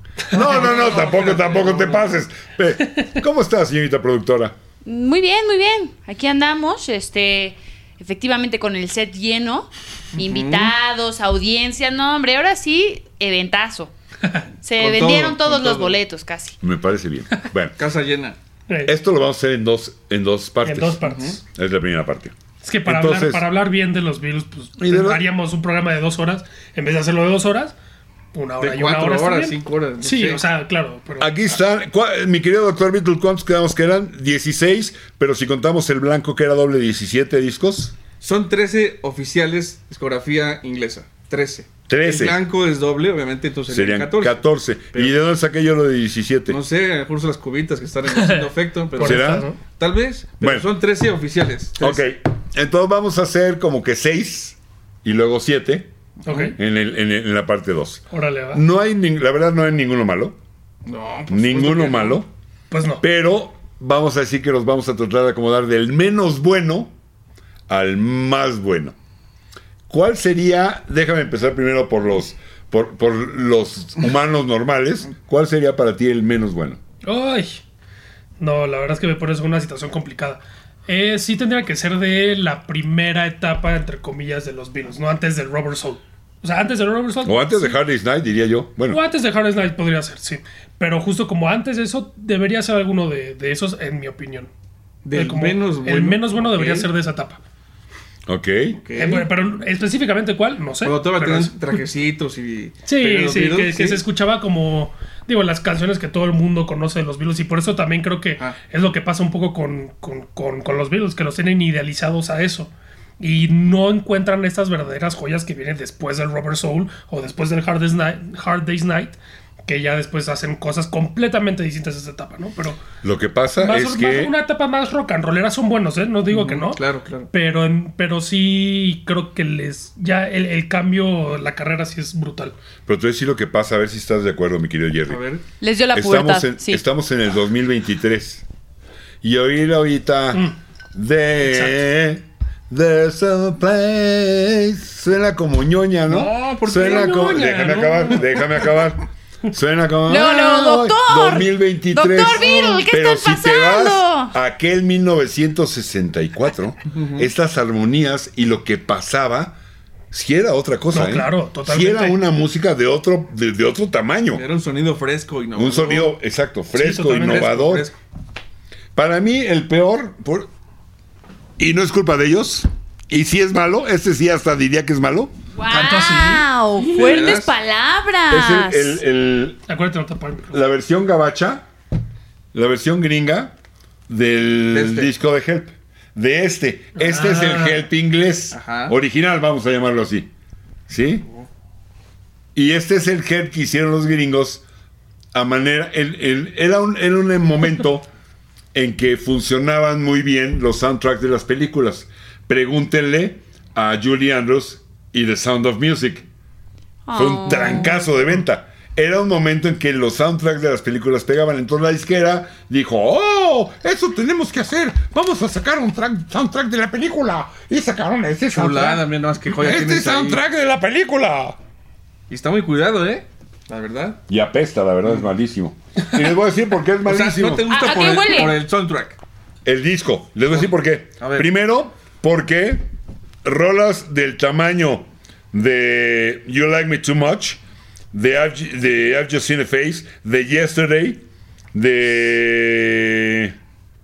No, no, no, tampoco, tampoco te pases. Eh, ¿Cómo estás, señorita productora? Muy bien, muy bien. Aquí andamos, este, efectivamente con el set lleno, invitados, audiencia, no, hombre, ahora sí, eventazo. Se Con vendieron todo, todos con los todo. boletos casi. Me parece bien. Bueno, algo. Casa llena. Eh, Esto lo vamos a hacer en dos, en dos partes. en dos partes. Es la primera parte. Es que para, Entonces- hablar, para hablar bien de los virus, pues Y de lo- haríamos un programa de dos horas, en vez de hacerlo de dos horas, una hora De y una cuatro hora. está horas, bien. cinco horas, no Sí, sé. o sea, claro. Pero, Aquí están, cua- mi querido doctor Beatle, ¿cuántos quedamos que eran? 16, pero si contamos el blanco que era doble 17 discos, Son 13 oficiales discografía inglesa. 13. 13. El blanco es doble, obviamente, entonces serían 14. Pero- ¿Y de dónde saqué yo lo de 17? No sé, curso las cubitas que están haciendo efecto, pero ¿Será? estas, ¿no? tal vez. Pero Bueno. son 13 oficiales. 13. ok, entonces vamos a hacer como que 6 y luego 7 Ok, en, el- en el- en la parte 2. órale, va. No hay, nin- la verdad no hay ninguno malo, No, por supuesto ninguno que no. malo, Pues no. pero vamos a decir que los vamos a tratar de acomodar del menos bueno al más bueno. ¿Cuál sería? Déjame empezar primero por los, por, por los humanos normales. ¿Cuál sería para ti el menos bueno? Ay. No, la verdad es que me pones en una situación complicada. Eh, sí tendría que ser de la primera etapa, entre comillas, de los Beatles, no antes del Rubber Soul. O sea, antes del Rubber Soul. O antes de sí. Harley Night, diría yo. Bueno, O antes de Hard Night podría ser, sí. Pero justo como antes de eso, debería ser alguno de, de esos, en mi opinión. Del De Eh, como- menos El bueno, menos bueno debería ok. ser de esa etapa. ok. Ok. Eh, pero, pero específicamente cuál, no sé. Cuando todavía pero tenían trajecitos y. Sí, pegados sí, que, dedos, que se escuchaba como, digo, las canciones que todo el mundo conoce de los Beatles y por eso también creo que Ah. es lo que pasa un poco con, con- con- con los Beatles, que los tienen idealizados a eso. Y no encuentran estas verdaderas joyas que vienen después del Rubber Soul o después del Hard Day's Night, Hard Day's Night, que ya después hacen cosas completamente distintas a esa etapa, ¿no? Pero Lo que pasa más- es más que. una etapa más rock and rollera son buenos, ¿eh? No digo que no. Mm, Claro, claro. Pero, en- pero sí creo que les... Ya el, el cambio, la carrera sí es brutal. Pero te voy a decir lo que pasa, a ver si estás de acuerdo, mi querido Jerry. A ver. Les dio la puerta. estamos, en, sí. estamos en el 2023. Y oír ahorita Mm. de. There's a place. Suena como ñoña, ¿no? No, ¿por qué Suena ñoña, como. Déjame no? acabar, déjame acabar. Suena como. Luego, luego, "Ay, doctor, 2023. doctor Beatle, ¿qué Pero está si te vas pasando? a aquel 1964, estas armonías y lo que pasaba. Si era otra cosa, No, ¿eh? claro, Si totalmente. era una música de otro, de, de otro tamaño. Era un sonido fresco y no. Un sonido, exacto, fresco, totalmente innovador. fresco. Para mí, el peor, por- y no es culpa de ellos, y si es malo, este sí hasta diría que es malo, ¿Tanto así? ¡Wow! veras? ¡Fuertes es palabras! el- el- el- Acuérdate, no tapar el micrófono. la versión gabacha, la versión gringa del De este. disco de Help. De este. Este es el Ah. Help inglés. Ajá. Original, vamos a llamarlo así. ¿Sí? Y este es el Help que hicieron los gringos a manera. el- el- era, un, era un momento en que funcionaban muy bien los soundtracks de las películas. Pregúntenle a Julie Andrews y The Sound of Music. Fue Oh. un trancazo de venta. Era un momento en que los soundtracks de las películas pegaban. Entonces la disquera dijo, ¡Oh! Eso tenemos que hacer. Vamos a sacar un track- soundtrack de la película. Y sacaron este Chulada, soundtrack. mira, nada más que joya Este tienes ahí. soundtrack de la película. Y está muy cuidado, ¿eh? La verdad. Y apesta, la verdad, es malísimo. Y les voy a decir por qué es O sea, malísimo. no te ¿A- gusta Ah, a por, qué el, huele? por el soundtrack. Pues El disco. Les voy a decir por qué. A ver. Primero, porque rolas del tamaño de You Like Me Too Much, de I've, Ju- de I've Just Seen a Face, de Yesterday, de.